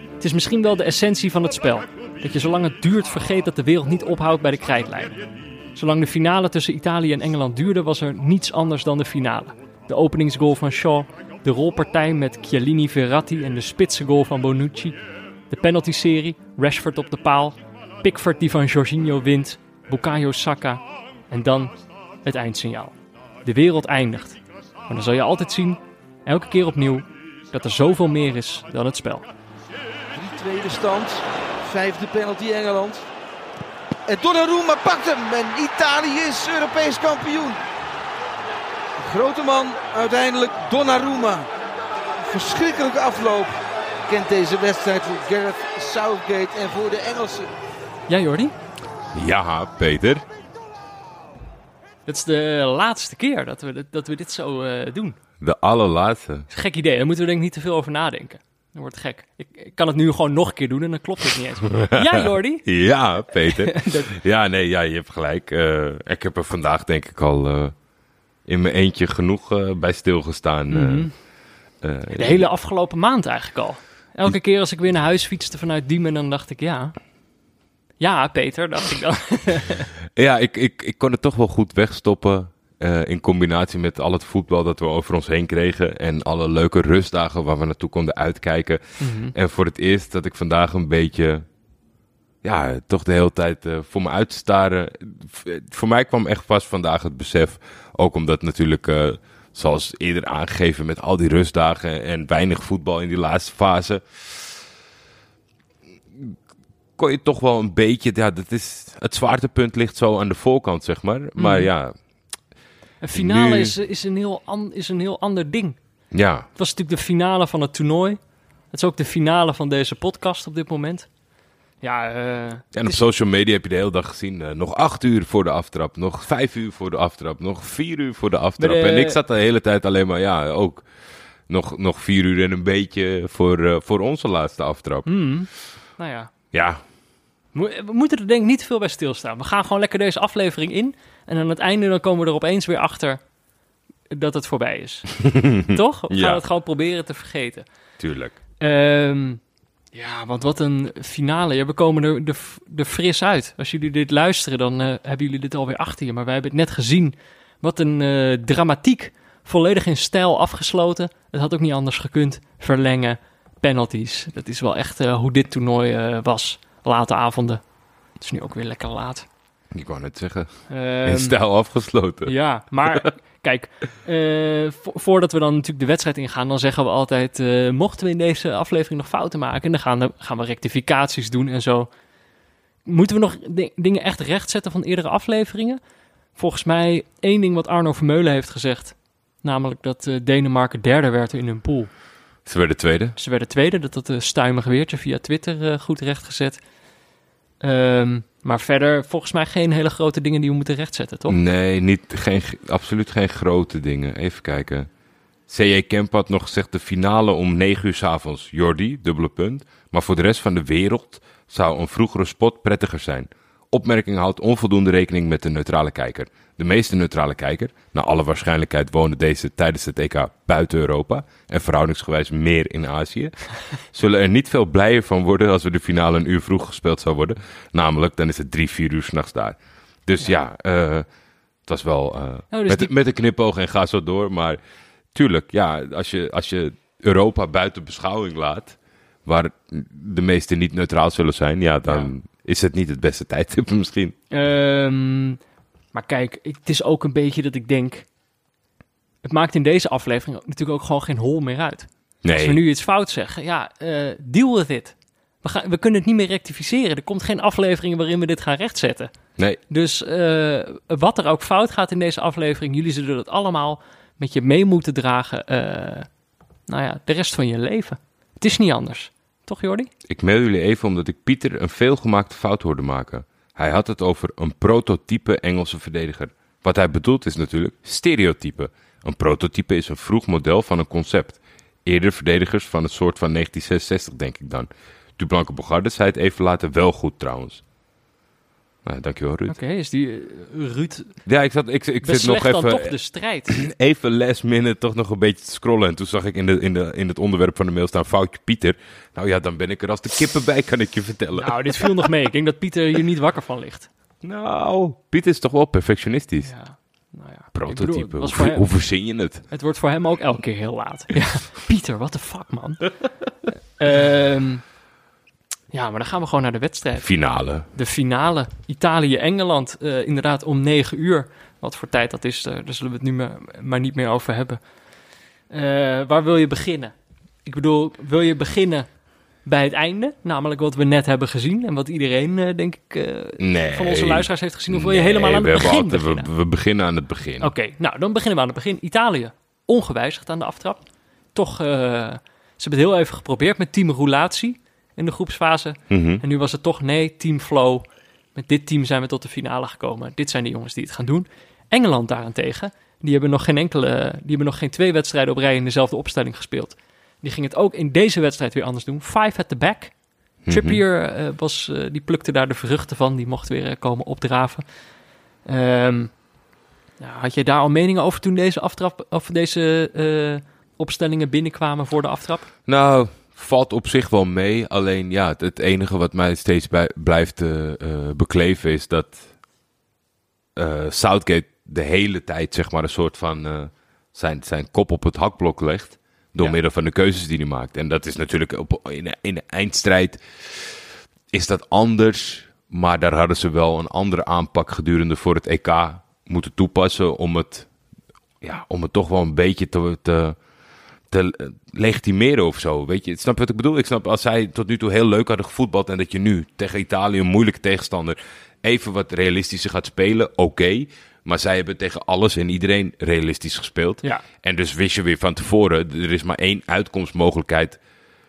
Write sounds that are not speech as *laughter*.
Het is misschien wel de essentie van het spel. Dat je zolang het duurt vergeet dat de wereld niet ophoudt bij de krijtlijnen. Zolang de finale tussen Italië en Engeland duurde, was er niets anders dan de finale. De openingsgoal van Shaw, de rolpartij met Chiellini Verratti en de spitse goal van Bonucci, de penalty-serie, Rashford op de paal, Pickford die van Jorginho wint, Bukayo Saka en dan het eindsignaal. De wereld eindigt. Maar dan zal je altijd zien, elke keer opnieuw, dat er zoveel meer is dan het spel. Drie tweede stand. Vijfde penalty Engeland. En Donnarumma pakt hem. En Italië is Europees kampioen. Grote man uiteindelijk Donnarumma. Verschrikkelijke afloop kent deze wedstrijd voor Gareth Southgate en voor de Engelsen. Ja, Jordi? Ja, Peter. Het is de laatste keer dat we, dit- dat we dit zo eh, doen. De allerlaatste. Dat is een gek idee, daar moeten we denk ik niet te veel over nadenken. Dat wordt gek. Ik, ik kan het nu gewoon nog een keer doen en dan klopt het niet eens. *laughs* ja, Jordi? Ja, Peter. *laughs* Dat- ja, nee, ja, je hebt gelijk. Eh, ik heb er vandaag denk ik al eh, in mijn eentje genoeg bij stilgestaan. Mhm. De hele afgelopen maand eigenlijk al. Elke keer als ik weer naar huis fietste vanuit Diemen, dan dacht ik ja. Ja, Peter, dacht ik dan. *laughs* Ja, ik, ik, ik kon het toch wel goed wegstoppen. eh, in combinatie met al het voetbal dat we over ons heen kregen. En alle leuke rustdagen waar we naartoe konden uitkijken. Mhm. En voor het eerst dat ik vandaag een beetje. Ja, toch de hele tijd eh, voor me uitstaren. V- voor mij kwam echt vast vandaag het besef. Ook omdat natuurlijk, eh, zoals eerder aangegeven, met al die rustdagen en weinig voetbal in die laatste fase. Kon je toch wel een beetje. Ja, dat is, het zwaartepunt ligt zo aan de voorkant, zeg maar. Maar Mhm. ja, Een finale Nu- is, is, een heel an- is een heel ander ding. ja. Het was natuurlijk de finale van het toernooi. Het is ook de finale van deze podcast op dit moment. Ja, eh, En op is- social media heb je de hele dag gezien. eh, nog acht uur voor de aftrap. Nog vijf uur voor de aftrap. Nog vier uur voor de aftrap. Maar de- En ik zat de hele tijd alleen maar, ja, ook nog, nog vier uur en een beetje voor, eh, voor onze laatste aftrap. hmm, nou ja, Ja, we moeten er denk ik niet veel bij stilstaan. We gaan gewoon lekker deze aflevering in. En aan het einde dan komen we er opeens weer achter dat het voorbij is. *laughs* Toch? We gaan Ja. het gewoon proberen te vergeten. tuurlijk. Ehm, ja, want wat een finale. Ja, we komen er, er, er fris uit. Als jullie dit luisteren, dan eh, hebben jullie dit alweer achter je. Maar wij hebben het net gezien. Wat een eh, dramatiek. Volledig in stijl afgesloten. Het had ook niet anders gekund. Verlengen, penalties. Dat is wel echt eh, hoe dit toernooi eh, was. Late avonden. Het is nu ook weer lekker laat. Ik wou net zeggen. Ehm, In stijl afgesloten. ja, maar *laughs* kijk, eh, vo- voordat we dan natuurlijk de wedstrijd ingaan, dan zeggen we altijd, mochten we in deze aflevering nog fouten maken, dan gaan, we- gaan we rectificaties doen en zo. Moeten we nog di- dingen echt rechtzetten van eerdere afleveringen? Volgens mij één ding wat Arno Vermeulen heeft gezegd, namelijk dat Denemarken derde werd in hun pool. Ze werden tweede. Ze werden tweede, dat dat uh, stuimig weertje via Twitter eh, goed rechtgezet. Ehm, maar verder volgens mij geen hele grote dingen die we moeten rechtzetten, toch? Nee, niet, geen, absoluut geen grote dingen. Even kijken. C.J. Kemp had nog gezegd de finale om 9 uur s avonds. Jordi, dubbele punt. Maar voor de rest van de wereld zou een vroegere spot prettiger zijn. Opmerking houdt onvoldoende rekening met de neutrale kijker. De meeste neutrale kijker, naar alle waarschijnlijkheid wonen deze tijdens het EK buiten Europa en verhoudingsgewijs meer in Azië, *laughs* zullen er niet veel blijer van worden als we de finale een uur vroeg gespeeld zou worden. Namelijk, dan is het drie, vier uur s'nachts daar. Dus ja, eh, het was wel eh, dus met, die- met een knipoog en ga zo door. Maar tuurlijk, ja, als je, als je Europa buiten beschouwing laat, waar de meesten niet neutraal zullen zijn, ja, dan is het niet het beste tijdstip *laughs* misschien. Ehm, maar kijk, het is ook een beetje dat ik denk... Het maakt in deze aflevering natuurlijk ook gewoon geen hol meer uit. Als we Nee, nu iets fout zeggen, ja, eh, deal with it. We, gaan, we kunnen het niet meer rectificeren. Er komt geen aflevering waarin we dit gaan rechtzetten. nee, Dus eh, wat er ook fout gaat in deze aflevering, jullie zullen dat allemaal met je mee moeten dragen. eh, nou ja, de rest van je leven. Het is niet anders. Toch, Jordi? ik mail jullie even omdat ik Pieter een veelgemaakte fout hoorde maken. Hij had het over een prototype Engelse verdediger. Wat hij bedoelt is natuurlijk stereotype. Een prototype is een vroeg model van een concept. Eerder verdedigers van het soort van 1966, denk ik dan. Dublanke Bogarde zei het even later wel goed trouwens. Nou, dankjewel Ruud. Oké, is die eh, Ruud Ja, ik, zat, ik, ik zit nog even, toch de strijd? *clears throat* even last minute toch nog een beetje te scrollen. En toen zag ik in, de, in, de, in het onderwerp van de mail staan foutje Pieter. Nou ja, dan ben ik er als de kippen bij, kan ik je vertellen. nou, dit viel nog mee. Ik denk dat Pieter hier niet wakker van ligt. Nou, Pieter is toch wel perfectionistisch. Ja, nou ja. Prototype. bedoel, hoe, hem- hoe verzin je het? het wordt voor hem ook elke keer heel laat. *laughs* Ja, Pieter, what the fuck, man? *laughs* Ehm, ja, maar dan gaan we gewoon naar de wedstrijd. Finale. De finale, Italië-Engeland, eh, inderdaad om 9 uur. Wat voor tijd dat is, eh, daar zullen we het nu maar, maar niet meer over hebben. Eh, waar wil je beginnen? Ik bedoel, wil je beginnen bij het einde? Namelijk wat we net hebben gezien en wat iedereen, denk ik, Nee. van onze luisteraars heeft gezien. Of wil je Nee, helemaal aan het begin altijd- beginnen? we, we beginnen aan het begin. Oké, nou dan beginnen we aan het begin. Italië, ongewijzigd aan de aftrap. Toch, ze hebben het heel even geprobeerd met team roulatie in de groepsfase. Mhm. En nu was het toch nee, team flow. Met dit team zijn we tot de finale gekomen. Dit zijn de jongens die het gaan doen. Engeland daarentegen, die hebben nog geen enkele, die hebben nog geen twee wedstrijden op rij in dezelfde opstelling gespeeld. Die ging het ook in deze wedstrijd weer anders doen. Five at the back. Mhm. Trippier eh, was, eh, die plukte daar de vruchten van. Die mocht weer eh, komen opdraven. Ehm, nou, had je daar al meningen over toen deze aftrap of deze opstellingen binnenkwamen voor de aftrap? Nou, valt op zich wel mee. Alleen ja, het, het enige wat mij steeds bij, blijft eh, eh, bekleven is dat eh, Southgate de hele tijd zeg maar een soort van zijn, zijn kop op het hakblok legt. Door Ja. middel van de keuzes die hij maakt. En dat is natuurlijk op, in, de- in de eindstrijd is dat anders. Maar daar hadden ze wel een andere aanpak gedurende voor het EK moeten toepassen. Om het, ja, om het toch wel een beetje te, te, te eh, legitimeren of zo. Weet je, snap je wat ik bedoel? Ik snap als zij tot nu toe heel leuk hadden gevoetbald. En dat je nu tegen Italië, een moeilijke tegenstander, even wat realistischer gaat spelen. Oké. Maar zij hebben tegen alles en iedereen realistisch gespeeld. Ja. En dus wist je weer van tevoren, er is maar één uitkomstmogelijkheid